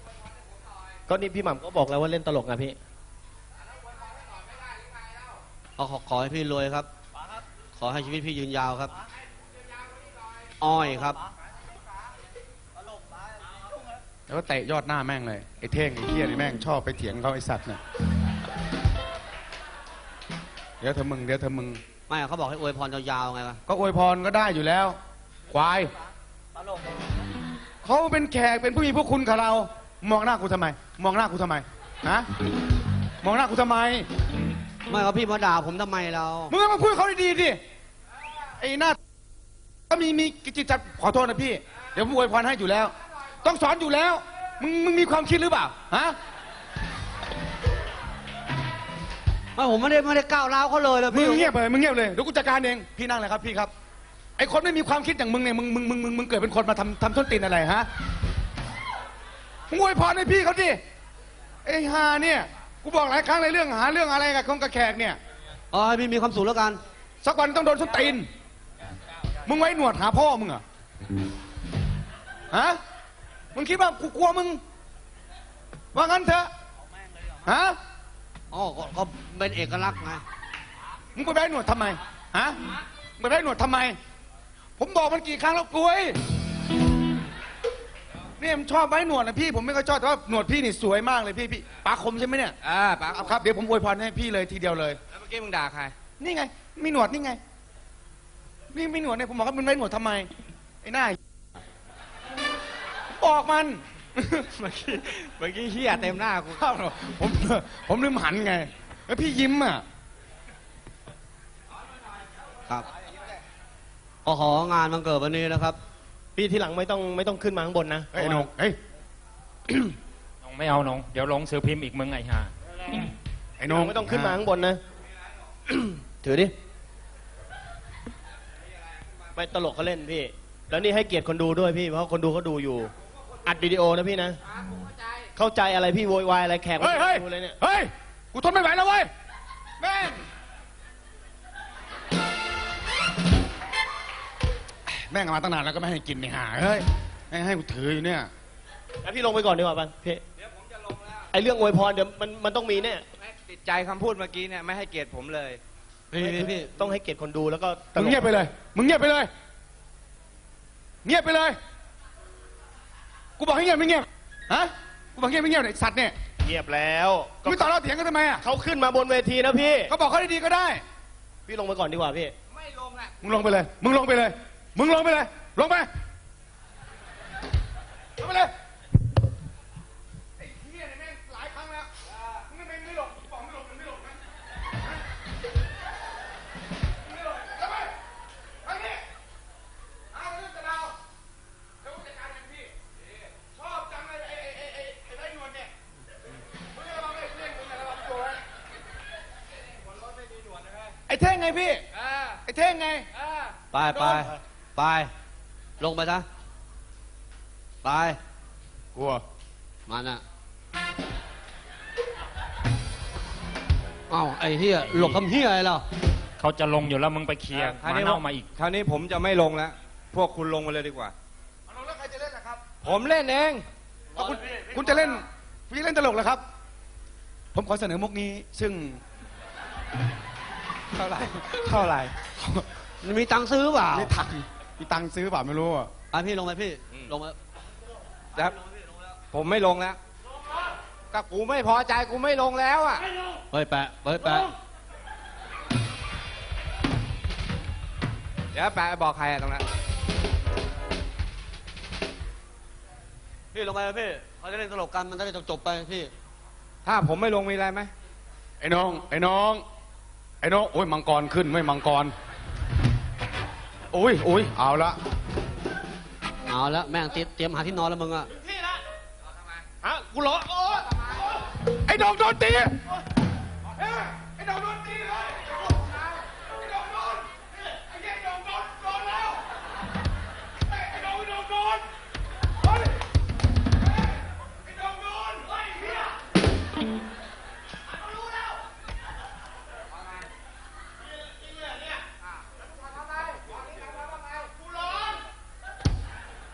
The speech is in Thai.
ก็นี่พี่หม่ำก็บอกแล้วว่าเล่นตลกนะพี่ขอขอขอให้พี่รวยครับ ขอให้ชีวิตพี่ยืนยาวครับ อ้อยครับ แล้วก็เตะยอดหน้าแม่งเลย ไอ้เท่งไอ้เฮียนี่แม่งชอบไปเถียงเขาไอ้สัตว์เนี่ย เดี๋ยวเธอะมึงเดี๋ยวเธอะมึง ไม่เขาบอกให้อวยพรยาวๆไงวะ ก็อวยพรก็ได้อยู่แล้ว ควายเขาเป็นแขกเป็นผู้มีพวกคุณกับเรา มองหน้ากูทำไม มองหน้ากูทำไมฮะมองหน้ากูทำไม ไม่เขาพี่มาด่าผมทำไมเรา มึงก็มาคุยกับเขาดีๆดิไอ้หน้าก็มีมีจิตใจขอโทษนะพี่ เดี๋ยวผมอวยพรให้อยู่แล้ว ต้องสอนอยู่แล้ว มึงมึงมีความคิดหรือเปล่าฮะไม่ผมไม่ได้ไม่ได้ก้าวร้าวเขาเลยเลยมึพี่งเงียบเลยมึงเงียบเลยเดี๋ยวกูจัดการเองพี่นั่งเลยครับพี่ครับ ไอ้คนไม่มีความคิดอย่างมึงเนี่ยมึงมึงมึงมึงมึงเกิดเป็นคนมาทำทำส้นตีนอะไรฮะมึงอวยพรให้พี่เขาดิไอ้ฮาเนี่ยกูบอกหลายครั้งในเรื่องหาเรื่องอะไรกับคงกับแขกเนี่ยอ๋อให้พี่มีความสุขแล้วกัน สักวันต้องโดนส้นตีนมึงไว้หนวดหาพ่อมึงเหรอฮะมึงคิดว่ากูกลัวมึง ว่างั้นเถอะฮะอ๋อก็ก็เป็นเอกลักษณ์ไงมึงไปไว้หนวดทำไมฮะมึงไปไว้หนวดทำไม ผมบอกมันกี่ครั้งแล้วกลวยเนี่ยมันชอบไว้หนวดนะพี่ผมไม่ค่อยชอบแต่ว่าหนวดพี่นี่สวยมากเลยพี่พี่ปากคมใช่ไหมเนี่ยอ่าปากเอาครับเดี๋ยวผมอวยพรให้พี่เลยทีเดียวเลย แล้วเมื่อกี้มึงด่าใคร นี่ไง มีหนวดนี่ไง นี่มีหนวดเนี่ยผมบอกว่ามึงไว้หนวดทำไมไอ้หน้าบอกมัน เมื่อกี้เมื่อกี้เฮียเต็มหน้ากูข้าวผมผมลืมหันไงแล้วพี่ยิ้มอะครับ ขอของานวันเกิดวันนี้นะครับ พี่ที่หลังไม่ต้องไม่ต้องขึ้นมาข้างบนนะเฮ้ยไอ้หนงเฮ้ยน้องไม่เอาน้องเดี๋ยวลงสือพิมพ์อีกมึงไอ้ห่าไอ้หหนนูงไม่ต้องขึ้นมาข้างบนนะ ถือดิ ไม่ตลกเขาเล่นพี่ แล้วนี่ให้เกียรติคนดูด้วยพี่ เพราะคนดูเขาดูอยู่ อัดวิดีโอนะพี่นะ เข้าใจอะไรพี่โวยวายอะไรแขกเฮ้ยเฮ้ยดูเลยเนี่ย เฮ้ย กูทนไม่ไหวแล้วเว้ย ม่งเอามาตั้งนานแล้วก็ไม่ให้กินนี่หาเฮ้ยแม่งให้กูถืออยู่เนี่ยแล้วพี่ลงไปก่อนดีกว่าปันพี่เดี๋ยวผมจะลงแล้วไอเรื่องอวยพรเดี๋ยวมันมันต้องมีเนี่ยแม่งติดใจคำพูดเมื่อกี้เนี่ยไม่ให้เกียรติผมเลยพี่พี่พี่ต้องให้เกียรติคนดูแล้วก็ตมึลงกเงียบไปเลย มึงเงียบไปเลย เงียบไปเลย กูบอกให้เงียบไม่เงียบ ฮะ กูบอกเงียบไม่เงียบไอ้สัตว์เนี่ยเงียบแล้วมึงต่อเราเถียงกันทำไมอะเขาขึ้นมาบนเวทีนะพี่ เขาบอกเขาได้ดีก็ได้ พี่ลงไปก่อนดีกว่าพี่ ไม่ลงอะ มึงลงไปเลย มึงลงไปเลย มึงลงไปเลย ลงไป ลงไปเลยไอ้เหี้ยเนี่ยแม่งหลายครั้งแล้วมึงไม่ไม่หลงบอกไม่หลงมึงไม่หลงนะไม่หลงลงไปไปนี่เอาเรื่องจะเดาเดี๋ยวผมจัดการเองพี่ชอบจังเลยไอ้ไอ้ไอ้ไอ้ไอ้ไอ้หนวดเนี่ยมึงอย่าระวังไอ้เรื่องมึงอย่าระวังตัวไว้ไอ้เท่งไงพี่อ่าไอ้เท่งไงอ่าไปไป ไป ลงไปซะไป กลัว มันอะเอ้าไอ้เฮียหลบคำเฮียอะไรเรา เขาจะลงอยู่แล้วมึงไปเคลียร์คราวมานี้เน่ามาอีก คราวนี้ผมจะไม่ลงแล้ว พวกคุณลงมาเลยดีกว่า เอาลงแล้วใครจะเล่นล่ะครับ ผมเล่นเองเอาคุณคุณจะเล่นพี่เล่นตลกเหรอครับ ผมขอเสนอมุกนี้ซึ่ง เท่าไหร่เท่าไหร่ มีตังค์ซื้อเปล่า ไม่ตังค์ มีตังค์ซื้อเปล่าไม่รู้อะไปพี่ลงไปพี่ ลงไปครับผมไม่ลงแล้วก็กูไม่พอใจกูไม่ลงแล้วอะ เฮ้ยแปะเฮ้ยแปะเดี๋ยวแปะบอกใครอะตรงนั้น พี่ลงไปเลยพี่เขาจะเล่นตลกกันมันจะได้จบๆไปพี่ ถ้าผมไม่ลงมีอะไรไหม ไอ้น้อง ไอ้น้อง ไอ้น้อง โอ้ยมังกรขึ้นไม่มังกรโอ้ยโอ้ยเอาละเอาละแม่งเตรียมเตรียมหาที่นอนแล้วมึงอะ ฮะกูเหรอโอ้ไอ้น้องโดนตี